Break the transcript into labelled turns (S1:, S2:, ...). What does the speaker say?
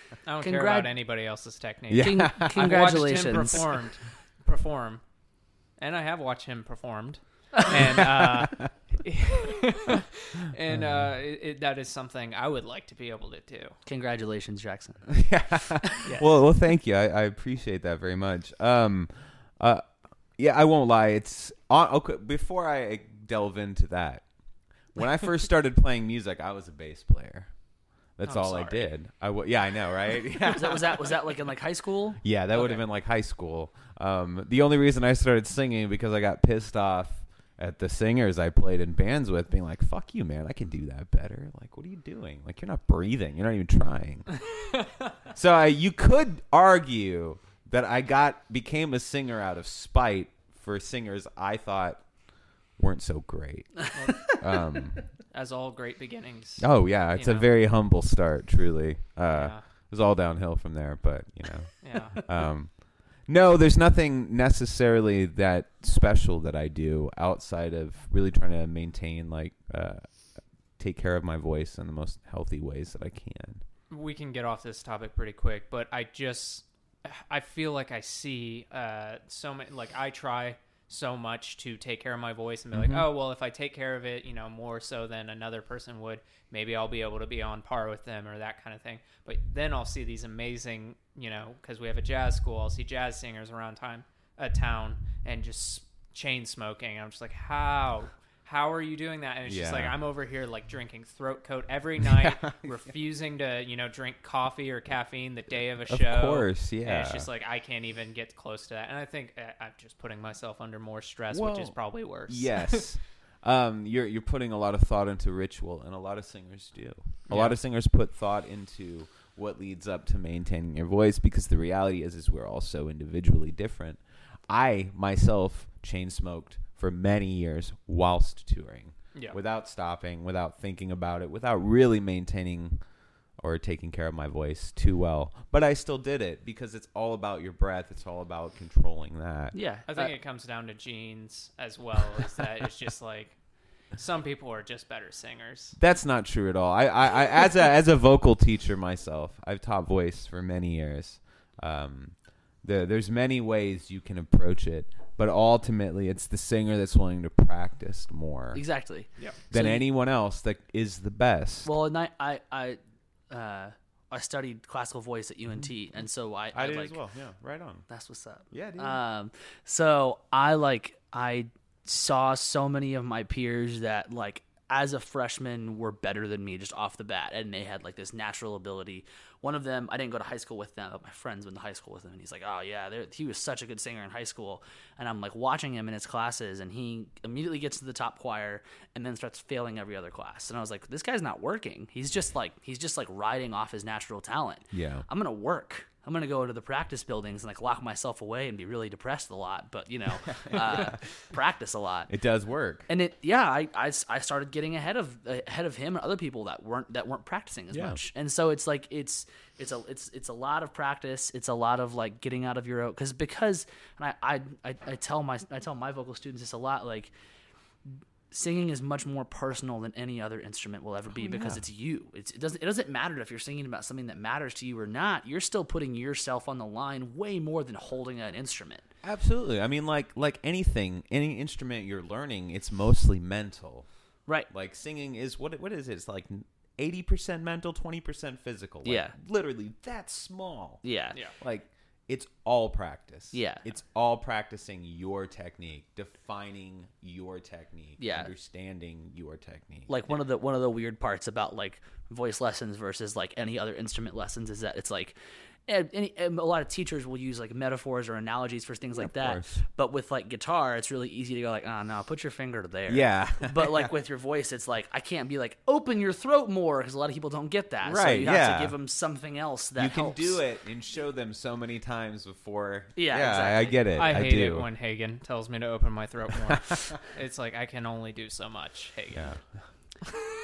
S1: I don't care about anybody else's technique.
S2: Yeah.
S3: Con-
S1: I've watched him
S3: congratulations.
S1: performed, perform, and I have watched him performed, and uh, and uh, it, it, that is something I would like to be able to do.
S3: Congratulations, Jackson.
S2: Well, well, thank you. I, I appreciate that very much. Um, uh, yeah, I won't lie. It's on, okay. Before I delve into that, when I first started playing music, I was a bass player. That's
S1: I'm
S2: all I did. I w- yeah, I know, right? Yeah.
S3: Was that was that was that like in like high school?
S2: Yeah, that would have been like high school. Um, the only reason I started singing because I got pissed off at the singers I played in bands with, being like, "Fuck you, man! I can do that better." Like, what are you doing? Like, you're not breathing. You're not even trying. so I, you could argue that I got became a singer out of spite for singers I thought weren't so great. um,
S1: As all great beginnings.
S2: oh yeah, it's a
S1: know.
S2: very humble start, truly. Uh,
S1: yeah,
S2: It was all downhill from there, but you know.
S1: yeah.
S2: Um, no, there's nothing necessarily that special that I do outside of really trying to maintain, like, uh, take care of my voice in the most healthy ways that I can.
S1: we can get off this topic pretty quick, but I just I feel like I see uh, so many. Like I try so much to take care of my voice and be like, mm-hmm. oh well, if I take care of it, you know, more so than another person would, maybe I'll be able to be on par with them or that kind of thing. But then I'll see these amazing, you know, because we have a jazz school. I'll see jazz singers around time, a town, and just chain smoking. I'm just like, how? How are you doing that? And it's just like I'm over here like drinking throat coat every night, refusing to you know drink coffee or caffeine the day of a show.
S2: Of course,
S1: And
S2: yeah.
S1: it's just like I can't even get close to that, and I think uh, I'm just putting myself under more stress, which is probably worse.
S2: Yes. um, you're you're putting a lot of thought into ritual, and a lot of singers do. A
S1: Yeah.
S2: lot of singers put thought into what leads up to maintaining your voice, because the reality is, is we're all so individually different. I myself chain smoked for many years whilst touring,
S1: Yeah.
S2: without stopping, without thinking about it, without really maintaining or taking care of my voice too well. But I still did it because it's all about your breath. It's all about controlling that.
S3: Yeah,
S1: I think
S3: uh,
S1: it comes down to genes as well. Is that it's just like some people are just better singers.
S2: That's not true at all. I, I, I as a as a vocal teacher myself, I've taught voice for many years. Um, the, there's many ways you can approach it, but ultimately, it's the singer that's willing to practice more
S3: exactly.
S1: Yeah.
S2: than
S3: So you-
S2: anyone else that is the best.
S3: Well, and I I I, uh, I studied classical voice at UNT, and so I
S2: I did
S3: like,
S2: as well. Yeah, right on.
S3: That's what's up.
S2: Yeah, dude.
S3: Um, so I like I saw so many of my peers that like as a freshman were better than me just off the bat, and they had like this natural ability. One of them, I didn't go to high school with them, but my friends went to high school with him, and he's like, "Oh yeah, he was such a good singer in high school." And I'm like watching him in his classes, and he immediately gets to the top choir, and then starts failing every other class. And I was like, "This guy's not working. He's just like he's just like riding off his natural talent."
S2: Yeah.
S3: I'm gonna work. I'm gonna go into the practice buildings and like lock myself away and be really depressed a lot, but you know, uh, practice a lot.
S2: It does work.
S3: And it, yeah, I, I, I started getting ahead of ahead of him and other people that weren't that weren't practicing as
S2: Yeah.
S3: much. And so it's like it's it's a it's it's a lot of practice. It's a lot of like getting out of your own because because and I, I I I tell my I tell my vocal students this a lot like singing is much more personal than any other instrument will ever be oh, because it's you. It's, it doesn't it doesn't matter if you're singing about something that matters to you or not. You're still putting yourself on the line way more than holding an instrument.
S2: Absolutely. I mean, like like anything, any instrument you're learning, it's mostly mental.
S3: Right.
S2: Like singing is what what is it? It's like eighty percent mental, twenty percent physical. Like,
S3: Yeah.
S2: literally that small.
S3: Yeah.
S1: Yeah.
S2: Like it's all practice.
S3: Yeah.
S2: it's all practicing your technique, defining your technique,
S3: Yeah.
S2: understanding your technique.
S3: Like one of the one of the weird parts about like voice lessons versus like any other instrument lessons is that it's like and, any, and a lot of teachers will use like metaphors or analogies for things like that.
S2: course.
S3: But with like guitar, it's really easy to go like, oh no, put your finger there.
S2: Yeah.
S3: but like with your voice, it's like I can't be like open your throat more because a lot of people don't get that. So
S2: Right,
S3: you have
S2: yeah.
S3: to give them something else that
S2: you can
S3: helps.
S2: do it and show them so many times before.
S3: Yeah,
S2: yeah, I
S3: exactly.
S2: get it.
S1: I hate
S2: do.
S1: it when Hagen tells me to open my throat more. it's like I can only do so much. Hagen.
S2: Yeah.